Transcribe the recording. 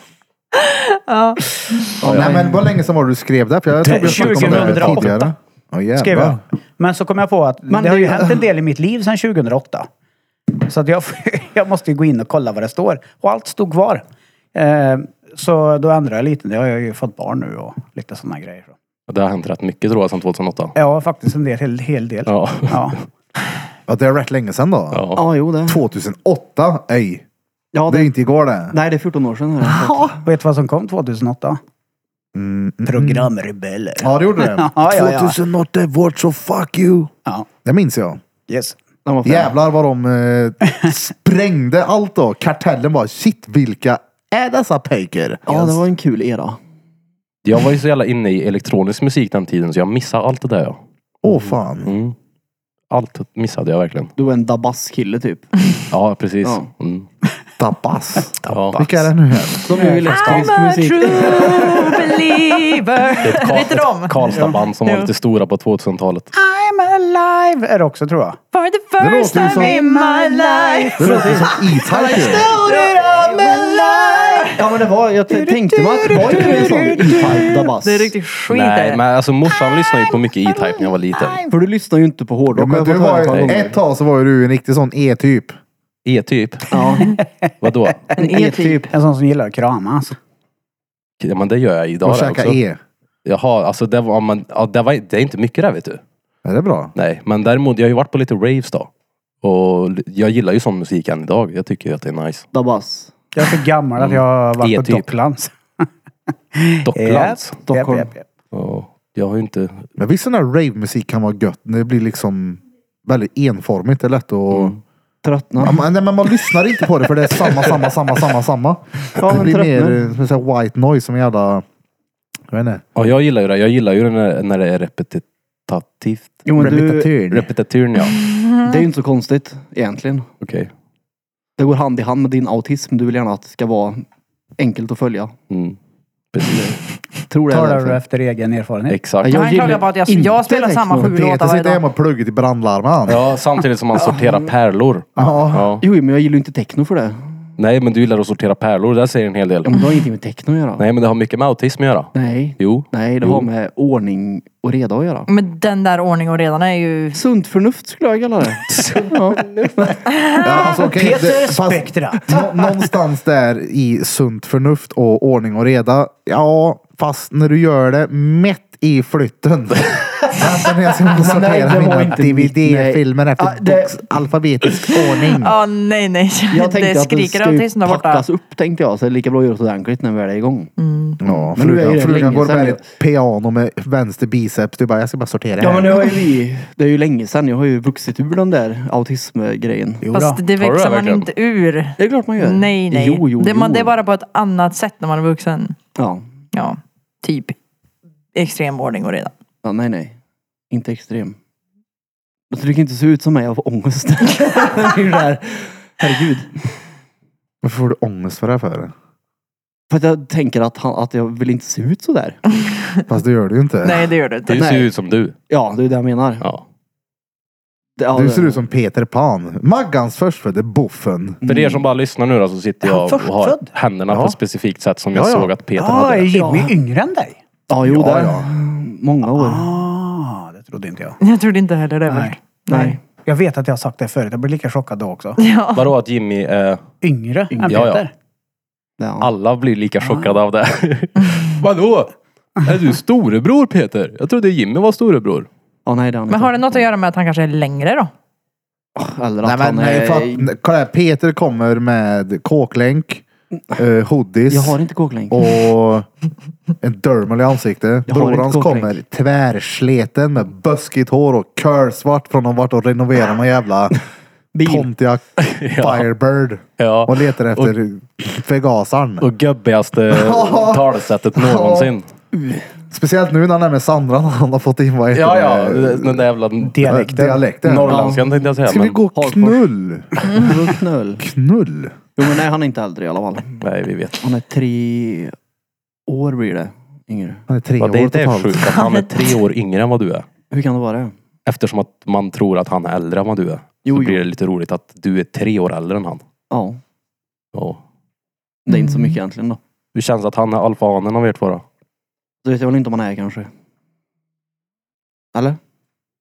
Nej men vad länge sedan var det du skrev det? För jag tror vi har snackat om det här 2008. tidigare. Ja skrev jag. jävlar. Men så kom jag på att Men det har det- ju hänt en del i mitt liv sedan 2008. Så att jag, jag måste ju gå in och kolla vad det står. Och allt stod kvar. Eh, så då ändrade jag lite. Jag har ju fått barn nu och lite sådana grejer. Det har hänt rätt mycket tror jag sedan 2008. Ja, faktiskt en del, hel, hel del. Ja. Ja. Ja det är rätt länge sedan då. ja. Ja, jo det. 2008? Ej. Ja, Det är det... inte igår det. Nej, det är 14 år sedan. är det. Vet du vad som kom 2008? Mm, mm. Programrebeller. Ja det gjorde det. Ja, ja, ja. 2008 är vårt så fuck you. Ja. Det minns jag. Yes. Den var fin. Jävlar vad de eh, sprängde allt då. Kartellen bara shit vilka är dessa pejker? Ja, det var en kul era. Jag var ju så jävla inne i elektronisk musik den tiden så jag missade allt det där. ja. Åh fan. Mm. Allt missade jag verkligen. Du var en dabaskille typ. Ja, precis. Ja. Mm. Tapas. Ja. Vilka är det nu här? De gör ju elektrisk I'm a musik. true believer. Ka- Vet du dem? ett Karlstadband som var lite stora på 2000-talet. Ah, I'm alive är det också tror jag. For the Det låter first ju som- time in my life. Det låter som E-Type. ju. Ja men det var, jag t- tänkte mig att det var ju en sån E-Type dabas. Det är riktigt skit Nej, men det. Ah, alltså morsan lyssnade ju på mycket E-Type när jag var liten. För du lyssnar ju inte på hårdrock. Ja, men har jag du fått höra var, ett par ju- gånger. ett tag så var ju du en riktig sån E, typ. E-typ. E-typ? Ja, E, typ. Vadå? En E-typ. Typ. En sån som gillar att kramas. Ja, men det gör jag idag Och också. käka E. Jaha, alltså det var, man, ja, det var det är inte mycket där vet du. Är det bra? Nej, men däremot, jag har ju varit på lite raves då. Och l- jag gillar ju sån musik än idag. Jag tycker ju att det är nice. dabas. Jag är så gammal att jag har varit Mm. på E-typ. Docklands. Docklands. Japp, Stockholm. japp, japp, japp. Ja, jag har ju inte... Men viss sån här rave-musik kan vara gött. Det blir liksom väldigt enformigt. Det är lätt att... Ja, Tröttna. man, nej, men man lyssnar inte på det för det är samma, samma, samma, samma, samma. Ja, Det men blir mer tröttnar. eh, som en sån här white noise som en jävla... Jag vet inte. Ja, jag gillar ju det. Jag gillar ju när, när det är repetitivt. Jo men du, Repetition. Repetiturn ja. typ- det är ju inte så konstigt egentligen. Okej. Det går hand i hand med din autism. Du vill gärna att det ska vara enkelt att följa. Mm. Precis. Tror det är Talar du därför. efter egen erfarenhet? Exakt. Jag Han klagar på att jag, gillar jag spelar inte samma techno. sju Peter låtar varje sitter dag. hemma och pluggar till brandlarmen. Ja. Ja, samtidigt som man sorterar pärlor. Ja. Jo men jag gillar ju inte techno för det. Nej, men du gillar att sortera pärlor. Det där säger en hel del. Ja, men det har ingenting med techno att göra. Nej, men det har mycket med autism att göra. Nej. Jo. Nej, det har med ordning och reda att göra. Men den där ordning och redan är ju... Sunt förnuft skulle jag kalla det. alltså, okej, Peter det- fast Spektra. nå- Någonstans där i sunt förnuft och ordning och reda. Ja, fast när du gör det mätt i flytten. Alltså när jag ska nej, det sortera var mina inte mitt, DVD-filmer nej. efter Ah, det- box, alfabetisk ordning. Ja, nej, nej. Jag tänkte det att det skriker ska ju autism där borta. packas upp tänkte jag. Så det är lika bra att göra det ordentligt när vi väl är igång. Mm. Ja, Men nu är ju frugan, det frugan länge går sedan med ju. ett piano med vänster biceps. Du bara, jag ska bara sortera Ja här. men nu har ju vi, det är ju länge sedan. Jag har ju vuxit ur den där autismgrejen. Jo då. Fast det Har du växer det man verkligen? inte ur. Det är klart man gör. Nej, nej. Jo, jo, det, man, jo. det är bara på ett annat sätt när man är vuxen. Ja. Ja, typ extrem ordning och redan. ja nej, nej. Inte extrem. Jag tycker inte se ut som mig. Jag får ångest. det är ju det här. Herregud. Varför får du ångest för det här för? För att jag tänker att, han, att jag vill inte se ut så där. Fast Äh. det gör du ju inte. Nej, det gör det inte. Du ser Nej. ju ut som du. Ja, det är det jag menar. Ja. Ja, Du det- ser ut som Peter Pan. Maggans förstfödde Boffen. Mm. För er som bara lyssnar nu då, så sitter Är han jag och har förstfödd? händerna på Ja. ett specifikt sätt som jag Ja, ja. såg att Peter Ah, Ja, är hade. Jimmy yngre än dig? Ja, jo, Ja, där. ja. Många år. Ah, det trodde inte jag. Jag trodde inte heller det. Nej. Nej. Nej. Jag vet att jag har sagt det förut. Jag blir lika chockad då också. Vadå att Jimmy, eh, Yngre än Ja, ja. Peter? Ja. alla blir lika chockade av det. Vadå? Är du storebror Peter? Jag trodde Jimmy var storebror. ja, nej det är han Men inte. har det något att göra med att han kanske är längre då? Eller att Nej, men, han nej, är... för att, kolla här, Peter kommer med kåklänk, eh, hoodies Mm. Jag har inte kåklänk. och en dermal i ansiktet. Jag har Bror inte hans kåklänk. kommer tvärsleten med buskigt hår och curlsvart från de varit och renoverat någon jävla Pontiac Firebird. Ja. Och letar efter förgasaren. Och gubbigaste talsättet någonsin. Speciellt nu när han är med Sandra när han har fått in vad heter Ja, ja. det? Den där jävla Dialekten. Dialekten. norrländskan tänkte jag säga. Ska vi Men, gå Hagfors. knull? Knull. Knull? Jo men nej han är inte äldre i alla fall. nej, vi vet. Han är tre år blir det. Yngre. Han är tre Ja, det är år inte totalt. sjukt att han är tre år yngre än vad du är. Hur kan det vara? Eftersom att man tror att han är äldre än vad du är. Jo, så jo. blir det lite roligt att du är tre år äldre än han. Ja. Ja. Det är inte så mycket egentligen då. Hur känns det att han är alfahanen av er två då? Det vet jag väl inte om han är kanske. Eller?